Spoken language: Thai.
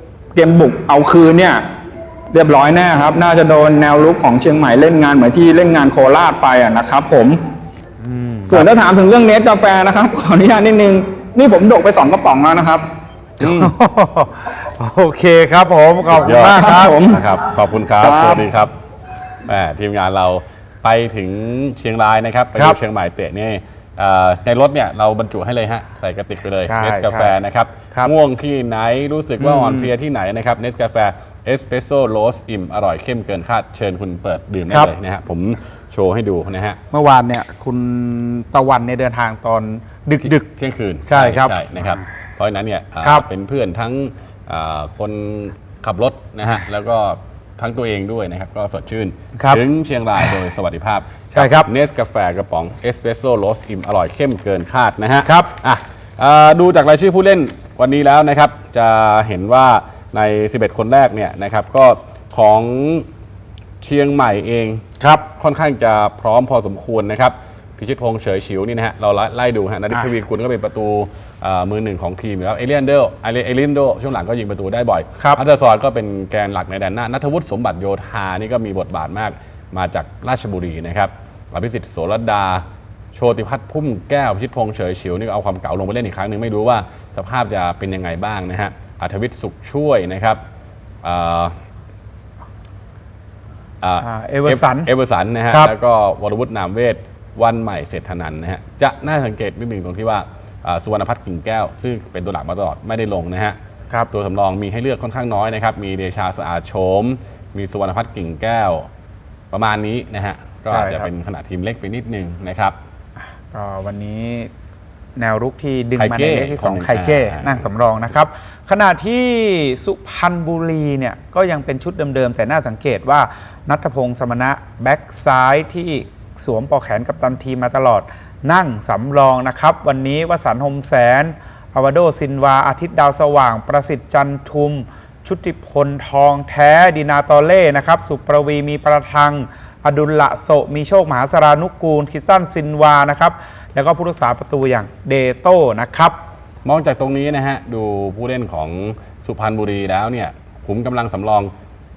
เกมบุกเอาคืนเนี่ยเรียบร้อยแน่ครับ น่าจะโดนแนวลุกของเชียงใหม่เล่นงานเหมือนที่เล่นงานโคราชไปอะนะครับผมส่วนถ้าถามถึงเรื่องเนสกาแฟนะครับ ขออนุญาตนิดนึง นี่ผมดกไปสองกระป๋องแล้วนะครับ โอเคครับผมขอบคุณมากครับผมนะครับ ขอบคุณครับครับสวัสดีครับแหมทีมงานเราไปถึงเชียงรายนะครับ ไปครัดูบเชียงใหม่เตะนี่เอ่อ ในรถเนี่ยเราบรรจุให้เลยฮะใส่กระติกไปเลยใช่เนสกาแฟใช่นะครับครับง่วงที่ไหนรู้สึกว่าอืมอ่อนเพลียที่ไหนนะครับเนสกาแฟเอสเปรสโซ่โรสอิ่มอร่อยเข้มเกินคาดเชิญคุณเปิดดื่มได้เลยนะฮะผมโชว์ให้ดูนะฮะเมื่อวานเนี่ยคุณตะวันเนี่ยเดินทางตอนดึกดึกเที่ยงคืนใช่ครับใช่นะครับ เพราะฉะนั้นเนี่ยอ่าครับเป็นเพื่อนทั้งอ่าคนขับรถนะฮะแล้วก็ ทั้งตัวเองด้วยนะครับ ก็สดชื่น ครับถึงเชียงรายโดยสวัสดิภาพใช่ครับ เนสกาแฟกระป๋องเอสเปรสโซ่โรสอิ่มอร่อยเข้มเกินคาดนะฮะครับอะอ่าดูจากรายชื่อผู้เล่นวันนี้แล้วนะครับ จะเห็นว่าใน 11 คนแรกเนี่ยนะครับก็ของเชียงใหม่เองครับค่อนข้างจะพร้อมพอสมควรนะครับ พิชิตพงษ์เฉยฉิวนี่นะฮะเราไล่ดูฮะนาดิอะทวีคุณก็เป็นประตูเอ่อมือหนึ่งของทีมอยู่แล้วเอเลียนเดลเอเลียนโดช่วงหลังก็ยิงประตูได้บ่อยครับอัลเตอร์ซอนก็เป็นแกนหลักในแดนหน้านัทวุฒิสมบัติโยธานี่ก็มีบทบาทมากมาจากราชบุรีนะครับอภิสิทธิ์โสรดาโชติพัฒน์พุ่มแก้วพิชิตพงษ์เฉยฉิวนี่ก็เอาความเก่าลงไปเล่นอีกครั้งหนึ่งไม่รู้ว่าสภาพจะเป็นยังไงบ้างนะฮะอัธวิทย์สุขช่วยนะครับเอ่ออ่าอ่าเอเวอร์สันเอเวอร์สันนะฮะครับแล้วก็วรวุฒินามเวท วันใหม่เศรษฐนันท์นะฮะจะน่าสังเกตนิดหนึ่งตรงที่ว่าอ่าสุวรรณพัฒน์กิ่งแก้ว ซึ่งเป็นตัวหลักมาตลอดไม่ได้ลงนะฮะครับตัวสำรองมีให้เลือกค่อนข้างน้อยนะครับมีเดชาสะอาดโฉมมีสุวรรณพัฒน์กิ่งแก้วประมาณนี้นะฮะก็อาจใช่จะครับเป็นขนาดทีมเล็กไปนิดนึงนะครับก็วันนี้แนวรุกที่ดึงไคมาเก้ในเลขที่สองคนหนึ่งไคเก้อ่านั่งสำรองนะครับ ขณะที่สุพรรณบุรีเนี่ยก็ยังเป็นชุดเดิมๆ แต่น่าสังเกตว่านัทพงศ์สมณะแบ็กซ้ายที่ สวมปอแขนกับตันทีมาตลอดนั่งสำรองนะครับ วันนี้วสันต์หมแสนอวาโดซินวา อาทิตย์ดาวสว่าง ประสิทธิ์จันทุม ชุติพลทองแท้ดินาตอเล่นะครับ สุประวีมีประทัง อดุลละโสมีโชคมหาสารานุกูลคริสตันซินวานะครับ แล้วก็ผู้รักษาประตูอย่างเดโต้นะครับ มองจากตรงนี้นะฮะ ดูผู้เล่นของสุพรรณบุรีแล้วเนี่ยขุมกำลังสำรอง